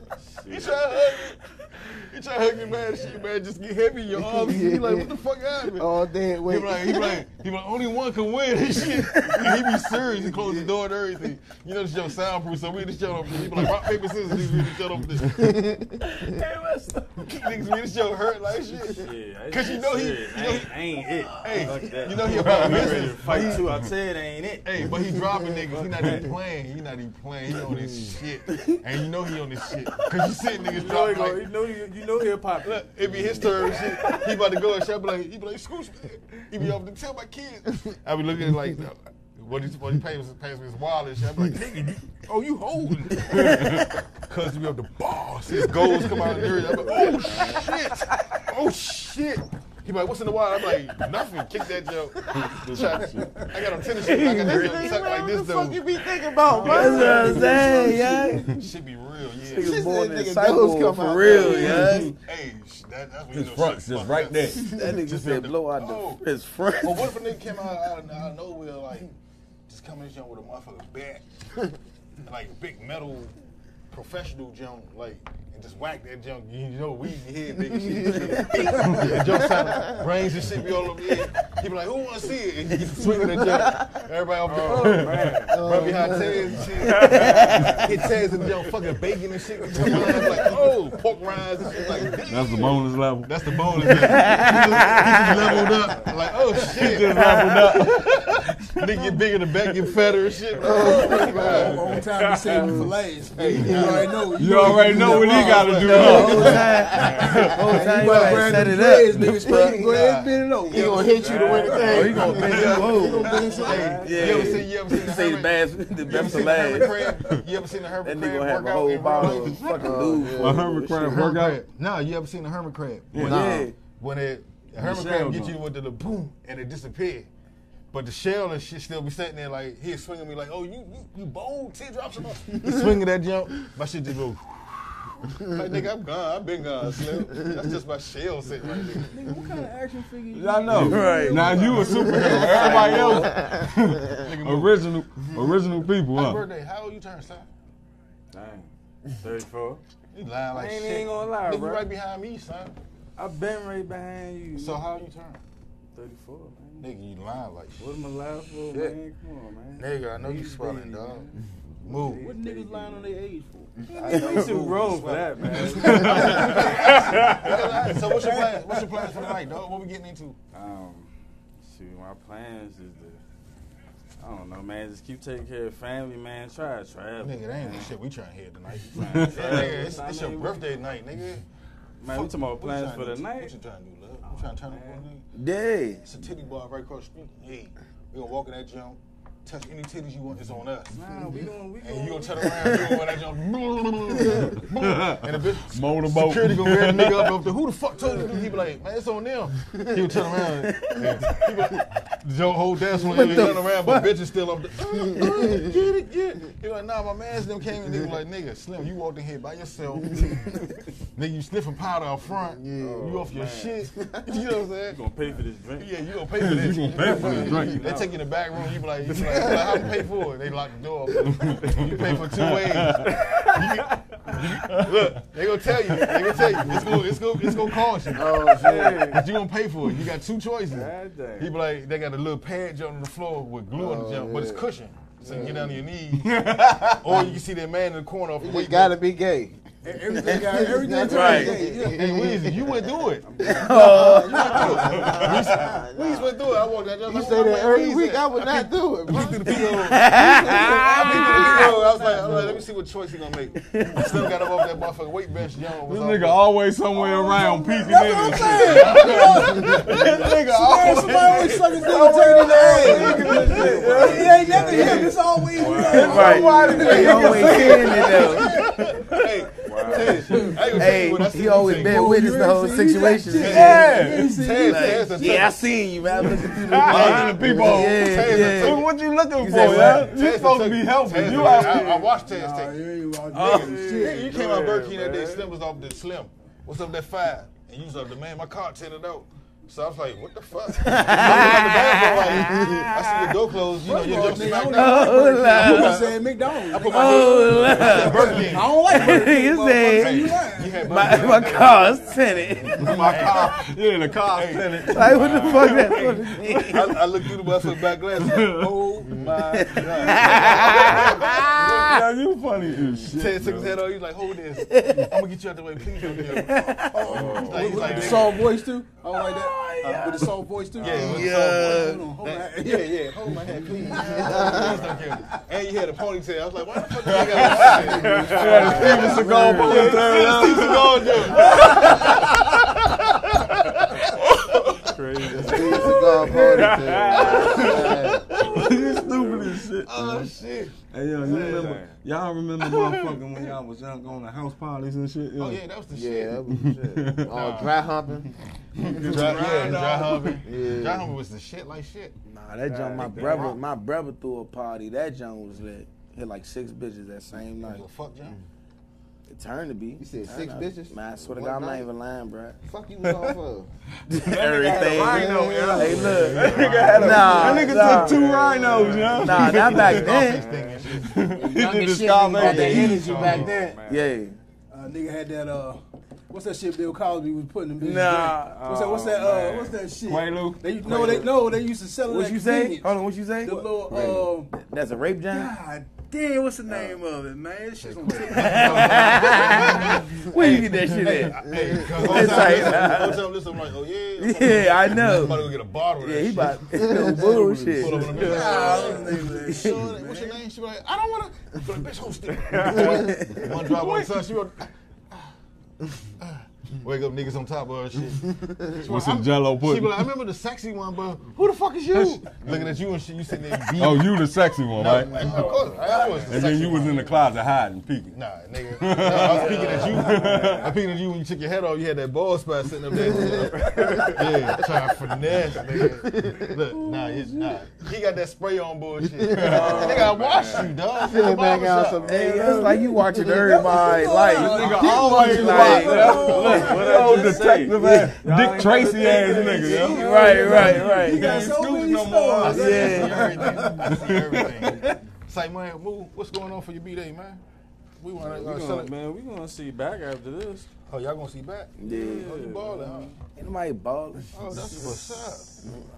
try to hug. You try to hug your man and shit, man. Just get heavy in your arms. He like, what the fuck happened? All dead He be weight. like, he be like, he be like, only one can win this shit. And he be serious. He close the door and everything. You know, this show soundproof, so we in the show up. He be like, rock, paper, scissors. These really shut up. This. Niggas really show hurt like shit. Yeah, 'Cause you know he- shit, you know ain't, ain't it. Fuck Hey, that. you know he about I'm ready to business. fight too. I said ain't it. Hey, but he dropping niggas. He not even playing. He not even playing. He on this shit. And you know he on this shit. Cause you see niggas Mm. You know, dropping he gonna- you like, know, you, you know hip hop. look, it be his turn shit. He about to go and shit. I be like, he be like, scooch, man. He be off to tell my kids. I be looking at it like, uh, what he, what he pays, pays me his wallet and shit. I be like, nigga, you, oh, you holding. Cause we have the boss. His goals come out of the area. I'm like, oh shit. Oh shit. He be like, what's in the wild? I'm like, nothing. Kick that joke. I got on tennis shoes. I got this joke. Suck like this What the fuck you though. be thinking about, That's what bro? I'm saying, yeah. Shit be real, He yeah. was This born nigga in nose psycho come for out. real, yeah. Hey, sh- that, that's what you His know. fronts shit just fucked right up. there. That nigga said blow out Oh. the, his front. But what if a nigga came out out of, out of nowhere, like, just coming in here with a motherfucking bat, like a big metal professional jump, like, and just whack that junk. You know, we head big as shit. The jump sound, brains and shit be all over your head. He be like, who wanna see it? And you just swing that jump. Everybody off the oh, man. Right behind Tez and shit. Hit Tez and jump fucking bacon and shit. Come on, like, oh, pork rinds and shit. Like, That's the bonus level. that's the bonus. level. He just leveled up. Like, oh shit. Just leveled up. Nigga get bigger, the back get fatter and shit. On time, we saved you for last. Hey, You already know. You already know what he got to do. Whole time, whole time, you Well, gotta Brandon set it Blaze, up. nigga, spin it. Go ahead, spin it over. He gonna hit you to win the Oh, he thing. gonna bend you over. Hey, Yeah. You ever seen? You ever seen the Say the Hermit- bad, the You ever seen best to the last. Hermit Crab? You ever seen the That Hermit Crab nigga gonna have workout? a whole in bottle Rome? of fucking lube. A hermit crab Hermit workout. crab. No, you ever seen the Hermit Crab? When, Yeah. when it the Hermit shell Crab get gone. you with the little boom and it disappear. But the shell and shit still be sitting there like he's swinging me like, oh you you, you bold teardrops. and all." He swinging that jump, my shit just go. like nigga, I'm gone. I've been gone. Slim. That's just my shell sitting right there. Nigga, what kind of action figure you I know. Right. Now you a superhero. Everybody else, Nigga, move. original, original people, Happy huh? birthday. How old you turn, son? Dang. 34. You lying like I ain't shit. even gonna lie, Nigga, bro. you right behind me, son. I've been right behind you. So how you turn? 34, man. Nigga, you lying like shit. What am I lying for, Shit. man? Come on, man. Nigga, I know you swelling, dog. Move. What niggas lying on their age for? You too grown for that, man. so what's your plan? What's your plans for tonight, dog? What we getting into? Um, shoot, my plans is to, I don't know, man. Just keep taking care of family, man. Try to travel. Nigga, that ain't the shit we trying to hear tonight. Man, Yeah, nigga, it's, it's your birthday night, nigga. Man, we talking What about you plans tryna for the do? What night. you trying to do, love? You trying to turn up on a nigga? Yeah. It's a titty bar right across the street. Hey, we gonna walk in that gym, touch any titties you want. It's on us. Nah, we going we And you going gonna turn around, you gonna wear that jump. and the bitch, Mow the boat. security gonna grab the nigga up. After, Who the fuck told you? to do-" He be like, man, it's on them. He would turn around. And, he be like, Joe hold that's when he turn around, but bitch is still up. The, uh, uh, get it, get it. He like, nah, my man's them came and they was like, nigga, Slim, you walked in here by yourself. nigga, you sniffing powder out front. you off your shit. You know what I'm saying? you gonna pay for this drink. Yeah, you gonna pay for this. You gonna pay for this drink. They take you in the back room. You be like, you be like, you be like, how to pay for it? They lock the door. You pay for two ways. You- look, they gonna tell you. They gonna tell you. It's gonna, it's gonna, it's gonna cost you. But you gonna pay for it. You got two choices. God damn. He be like, they got a little pad jump on the floor with glue on the jump, but it's cushion. So you get down on your knees, or you can see that man in the corner. off the You weight gotta be gay. belt. Everything got everything. got- Right. Yeah. Hey, Weezy, you would do it. Weezy would do it. I want that. You say that every week. I would not do it. bro. I was like, I was like, let me see what choice he gonna make. Still got him off that motherfucking weight bench. Young was This off nigga the- always somewhere around peeking in and shit. Somebody always sucking dick and turning the ass. He ain't never him. It's always He always hitting it Hey, Tez, I ain't gonna though. tell you Hey, what I he seen always you been take. witness the whole situation. Yeah. Tez, Tez, Tez, Yeah, I seen you, man. I'm looking through the Behind the people. Yeah, yeah. Dude, What you looking You for, said what? man? Tez You supposed to took- be helping. Tez You took- out I, I here. watched Tez take. Oh. Nigga, you came out Yeah, Burger King that day, man. Slim was off the Slim. What's up that five? And you was up the man, my car tinted out. So I was like, what the fuck? I, was in the bathroom, like, I see your door closed, you know, your door smacked out. You said I McDonald's. put my oh, hood on Burger King. I don't like He Burger King. said, Hey, you had Burger King. My, my car's tinted. My car. Yeah, the car tenant. Like, what the fuck that supposed to mean? I, I looked through the motherfucking back glass. Oh my god! Yeah, you funny as shit. Ted took his head off. He's like, "Hold this. I'm gonna get you out the way. Please don't get up." He's like, he's like, With the "Nigga." soft voice too. I don't like that. With the soft voice too. Yeah, with the Oh, yeah. Hold on, hold on. yeah, yeah. Hold my hand, please. Uh, please don't kill me. And you had a ponytail. I was like, "Why the fuck do you got a ponytail?" Steven Seagal ponytail. Steven Seagal do it. Steven Seagal ponytail. You stupid as shit. Oh shit! Hey, yo, you remember, y'all remember motherfucking when y'all was young going to house parties and shit? Oh yeah, that was the Yeah, shit. that was the shit. Oh, dry humping. Dry, yeah, dry humping. Yeah. Dry humping was the shit like shit. Nah, that junk. My brother, my brother threw a party. That junk was lit. Hit like six bitches that same night. Well, fuck John. It turned to be. You said six bitches? Man, I swear to One God, I'm not night? even lying, bruh. Fuck you was on for? Everything. Rhino, yeah. Hey, look. nigga had a, Nah, that nigga nah. took two rhinos, yo. Nah, not back then. Thing and shit. he did the Scarface. Oh, energy back then. Yeah. Uh, nigga had that uh, what's that shit Bill Cosby was putting them bitches Nah. in? What's that? What's that? Uh, what's that shit? Quaalude? They no, they no, they used to sell it. What at you say? convenience. Hold on, what you say? The little um, That's a rape junk? god damn, what's the name of it, man? This shit's on TikTok. Where you get that shit at? Hey, the whole time, It's like- listen, the whole time, listen, I'm like, "Oh yeah." I'm Yeah, I about know. to go get a bottle. Of that Yeah, he shit. about no bullshit. Pull up on the man. Shorty, What's your name? She be like, I don't want to. Like, bitch, host it. one drop, one touch. She wrote, wake up niggas on top of her shit. With some jello She be pudding. like, I remember the sexy one, but who the fuck is you? Looking at you and shit, you sitting there beat. Oh, you the sexy one, right? Like, of course, I was the And then sexy you was one. in the closet hiding, peeking. Nah, nigga. No, I was peeking at you. I peeking at you when you took your head off. You had that bald spot sitting up there. yeah, trying to finesse, nigga. Look, nah, it's not. He got that spray on bullshit. nigga, I washed you, dog. Sit back out some Hey, it's like you watching everybody like Nigga always like- like, old detective ass, Dick Tracy ass nigga, yo. Right, right, right. Ain't Snoop no Oh, more. everything. I see everything. It's like, man, move. What's going on for your B-Day, man? We want to We uh, gonna, celebrate. man, we gonna see back after this. Oh, y'all going to see back? Yeah. Oh, you balling, huh? Ain't Nobody balling. Oh, that's what's up.